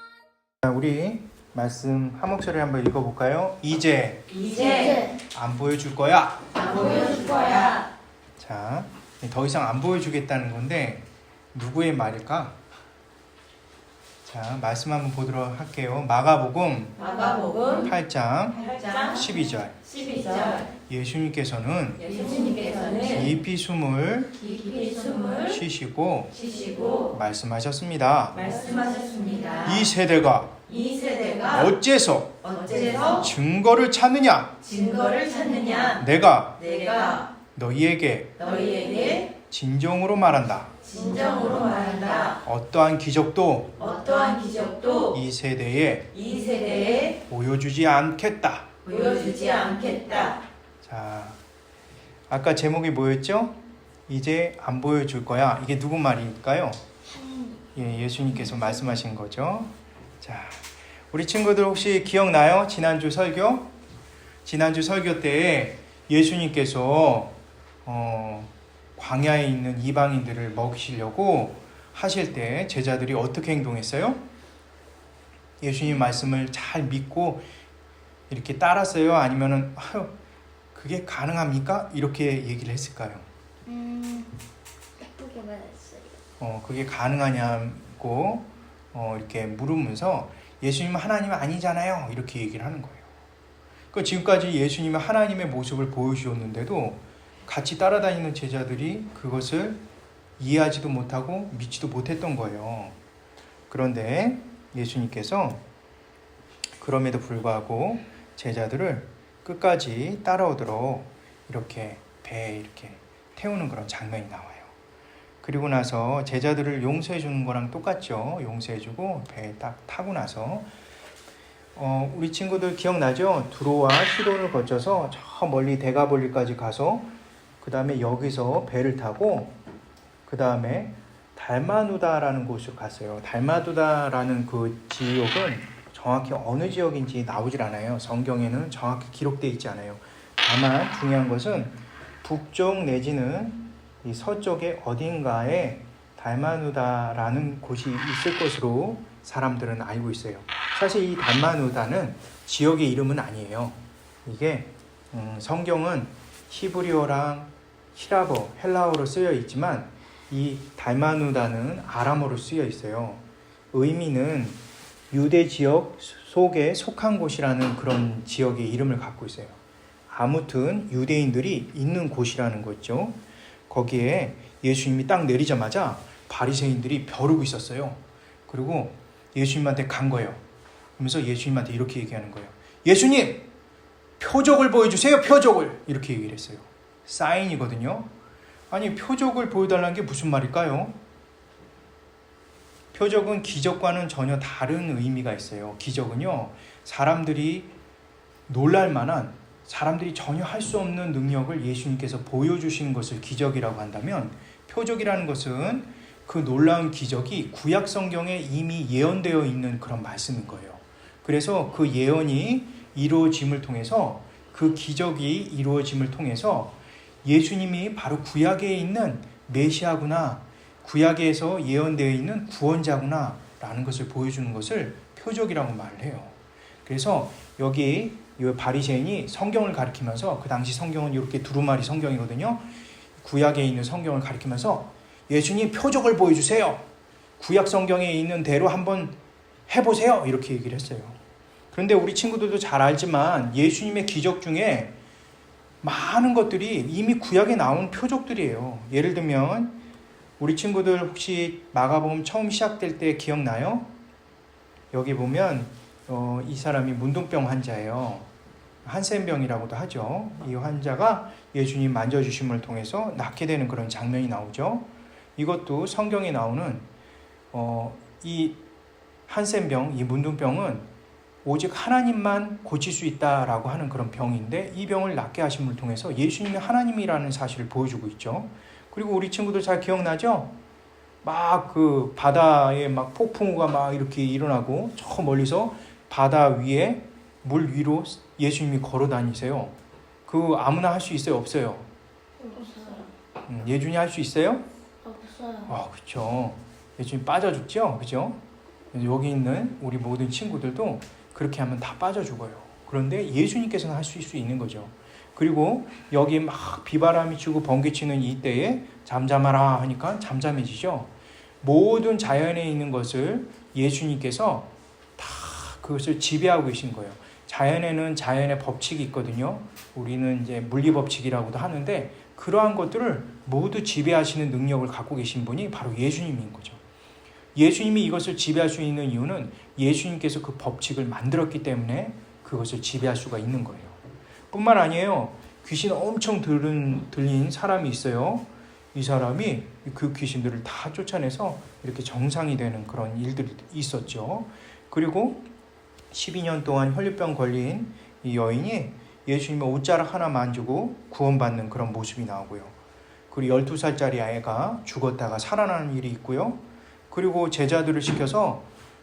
말씀 한 목소리 한번 읽어볼까요? 이제 이제 안 보여줄 거야. 안 보여줄 거야. 자, 더 이상 안 보여주겠다는 건데 누구의 말일까? 자, 말씀 한번 보도록 할게요. 마가복음 마가복음 8장 8장 12절. 12절 예수님께서는 예수님께서는 깊이 숨을 깊이 숨을 쉬시고 쉬시고 말씀하셨습니다. 말씀하셨습니다. 이 세대가 이 세대가 어째서 어째서 증거를 찾느냐? 증거를 찾느냐? 내가 내가 너희에게 너희에게 진정으로 말한다. 진정으로 말한다. 어떠한 기적도 어떠한 기적도 이 세대에 이 세대에 보여주지 않겠다. 보여주지 않겠다. 자, 아까 제목이 뭐였죠? 이제 안 보여줄 거야. 이게 누구 말일까요? 예, 예수님께서 말씀하신 거죠. 자, 우리 친구들 혹시 기억나요? 지난주 설교? 지난주 설교 때 예수님께서 어, 광야에 있는 이방인들을 먹이시려고 하실 때 제자들이 어떻게 행동했어요? 예수님 말씀을 잘 믿고 이렇게 따랐어요? 아니면은 아유, 그게 가능합니까? 이렇게 얘기를 했을까요? 음, 예쁘게 말했어요. 어, 그게 가능하냐고 어, 이렇게 물으면서 예수님은 하나님 아니잖아요. 이렇게 얘기를 하는 거예요. 그 지금까지 예수님은 하나님의 모습을 보여주셨는데도 같이 따라다니는 제자들이 그것을 이해하지도 못하고 믿지도 못했던 거예요. 그런데 예수님께서 그럼에도 불구하고 제자들을 끝까지 따라오도록 이렇게 배에 이렇게 태우는 그런 장면이 나와요. 그리고 나서 제자들을 용서해 주는 거랑 똑같죠. 용서해 주고 배에 딱 타고 나서 어, 우리 친구들 기억나죠? 두로와 시돈을 거쳐서 저 멀리 대가볼리까지 가서 그 다음에 여기서 배를 타고 그 다음에 달마누다라는 곳을 갔어요. 달마누다라는 그 지역은 정확히 어느 지역인지 나오질 않아요. 성경에는 정확히 기록되어 있지 않아요. 다만 중요한 것은 북쪽 내지는 이 서쪽의 어딘가에 달마누다라는 곳이 있을 것으로 사람들은 알고 있어요. 사실 이 달마누다는 지역의 이름은 아니에요. 이게 음, 성경은 히브리어랑 히라버, 헬라어로 쓰여 있지만 이 달마누다는 아람어로 쓰여 있어요. 의미는 유대 지역 속에 속한 곳이라는 그런 지역의 이름을 갖고 있어요. 아무튼 유대인들이 있는 곳이라는 거죠. 거기에 예수님이 딱 내리자마자 바리새인들이 벼르고 있었어요. 그리고 예수님한테 간 거예요. 그러면서 예수님한테 이렇게 얘기하는 거예요. 예수님, 표적을 보여주세요. 표적을 이렇게 얘기를 했어요. 사인이거든요. 아니 표적을 보여달라는 게 무슨 말일까요? 표적은 기적과는 전혀 다른 의미가 있어요. 기적은요, 사람들이 놀랄 만한 사람들이 전혀 할 수 없는 능력을 예수님께서 보여주신 것을 기적이라고 한다면 표적이라는 것은 그 놀라운 기적이 구약 성경에 이미 예언되어 있는 그런 말씀인 거예요. 그래서 그 예언이 이루어짐을 통해서 그 기적이 이루어짐을 통해서 예수님이 바로 구약에 있는 메시아구나 구약에서 예언되어 있는 구원자구나 라는 것을 보여주는 것을 표적이라고 말을 해요. 그래서 여기 이 바리새인이 성경을 가리키면서 그 당시 성경은 이렇게 두루마리 성경이거든요. 구약에 있는 성경을 가리키면서 예수님 표적을 보여주세요. 구약 성경에 있는 대로 한번 해보세요. 이렇게 얘기를 했어요. 그런데 우리 친구들도 잘 알지만 예수님의 기적 중에 많은 것들이 이미 구약에 나온 표적들이에요. 예를 들면 우리 친구들 혹시 마가복음 처음 시작될 때 기억나요? 여기 보면 어, 이 사람이 문둥병 환자예요. 한센병이라고도 하죠. 이 환자가 예수님 만져주심을 통해서 낫게 되는 그런 장면이 나오죠. 이것도 성경에 나오는 어, 이 한센병, 이 문둥병은 오직 하나님만 고칠 수 있다라고 하는 그런 병인데 이 병을 낫게 하심을 통해서 예수님이 하나님이라는 사실을 보여주고 있죠. 그리고 우리 친구들 잘 기억나죠? 막 그 바다에 막 폭풍우가 막 이렇게 일어나고 저 멀리서 바다 위에 물 위로 예수님이 걸어 다니세요. 그 아무나 할 수 있어요, 없어요? 없어요. 음, 예준이 할 수 있어요? 없어요. 아, 그렇죠. 예수님 빠져 죽죠, 그죠? 여기 있는 우리 모든 친구들도 그렇게 하면 다 빠져 죽어요. 그런데 예수님께서는 하실 수 있는 거죠. 그리고 여기 막 비바람이 치고 번개 치는 이때에 잠잠하라 하니까 잠잠해지죠. 모든 자연에 있는 것을 예수님께서 다 그것을 지배하고 계신 거예요. 자연에는 자연의 법칙이 있거든요. 우리는 이제 물리 법칙이라고도 하는데 그러한 것들을 모두 지배하시는 능력을 갖고 계신 분이 바로 예수님인 거죠. 예수님이 이것을 지배할 수 있는 이유는 예수님께서 그 법칙을 만들었기 때문에 그것을 지배할 수가 있는 거예요. 뿐만 아니에요. 귀신 엄청 들은, 들린 사람이 있어요. 이 사람이 그 귀신들을 다 쫓아내서 이렇게 정상이 되는 그런 일들이 있었죠. 그리고 12년 동안 혈류병 걸린 이 여인이 예수님의 옷자락 하나 만지고 구원받는 그런 모습이 나오고요. 그리고 12살짜리 아이가 죽었다가 살아나는 일이 있고요. 그리고 제자들을 시켜서